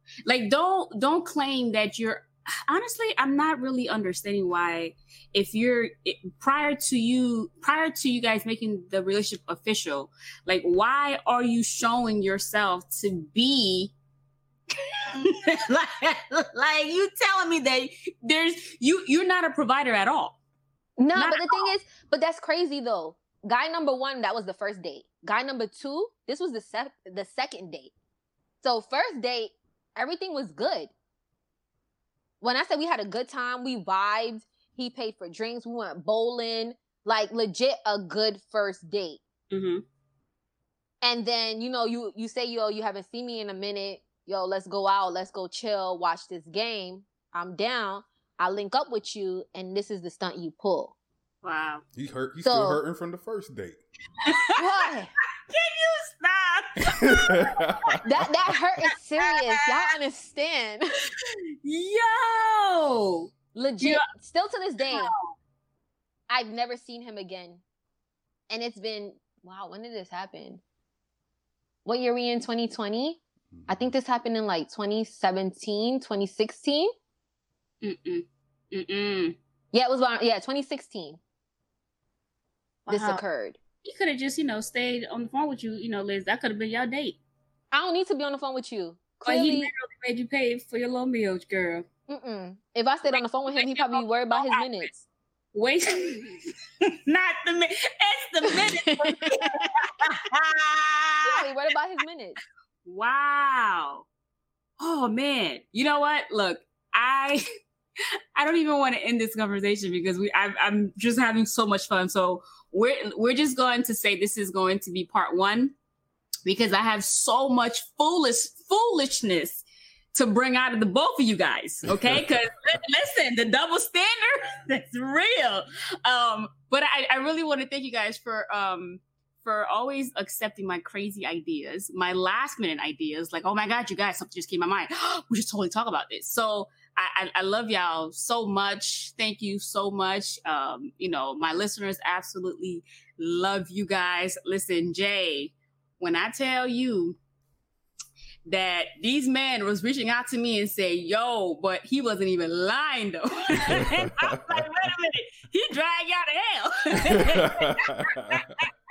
like don't don't claim that you're. Honestly, I'm not really understanding why if you're it, prior to you prior to you guys making the relationship official like why are you showing yourself to be like, like you telling me that there's you you're not a provider at all No, Not but the thing is, but that's crazy though. Guy number one, that was the first date. Guy number two, this was the the second date. So first date, everything was good. When I said we had a good time, we vibed. He paid for drinks. We went bowling. Like legit, a good first date. mm-hmm. and then you know you you say yo you haven't seen me in a minute yo let's go out let's go chill watch this game i'm down i link up with you and this is the stunt you pull wow He hurt. He's So- still hurting from the first date. what can you stop? That that hurt is serious. Y'all understand. Yo! Legit. Yeah. still to this day i've never seen him again. And it's been wow when did this happen? What year we in 2020 i think mm-hmm. this happened in like 2017 2016 Mm-mm. Mm-mm. yeah it was around yeah 2016 this occurred he could have just you know stayed on the phone with you you know liz that could have been your date I don't need to be on the phone with you. but he Clearly, made you pay for your little meals girl mm-mm. if I stayed on the phone with him, he'd probably be worried about his minutes. wait not the minute it's the minute he'd probably worried about his minutes. Wow. Oh man. You know what? Look, I I don't even want to end this conversation because we I, I'm just having so much fun. So we're we're just going to say this is going to be part one because I have so much foolish foolishness to bring out of the both of you guys. Okay, because listen, the double standard that's real. Um, but I, I really want to thank you guys for um for always accepting my crazy ideas, my last minute ideas. Like, oh my god, you guys, something just came to my mind. we should totally talk about this. So I, I, love y'all so much. Thank you so much. Um, you know, my listeners absolutely love you guys. Listen, Jay, when I tell you that these men was reaching out to me and say, yo, but he wasn't even lying though. I was like, wait a minute, he dragged y'all to hell.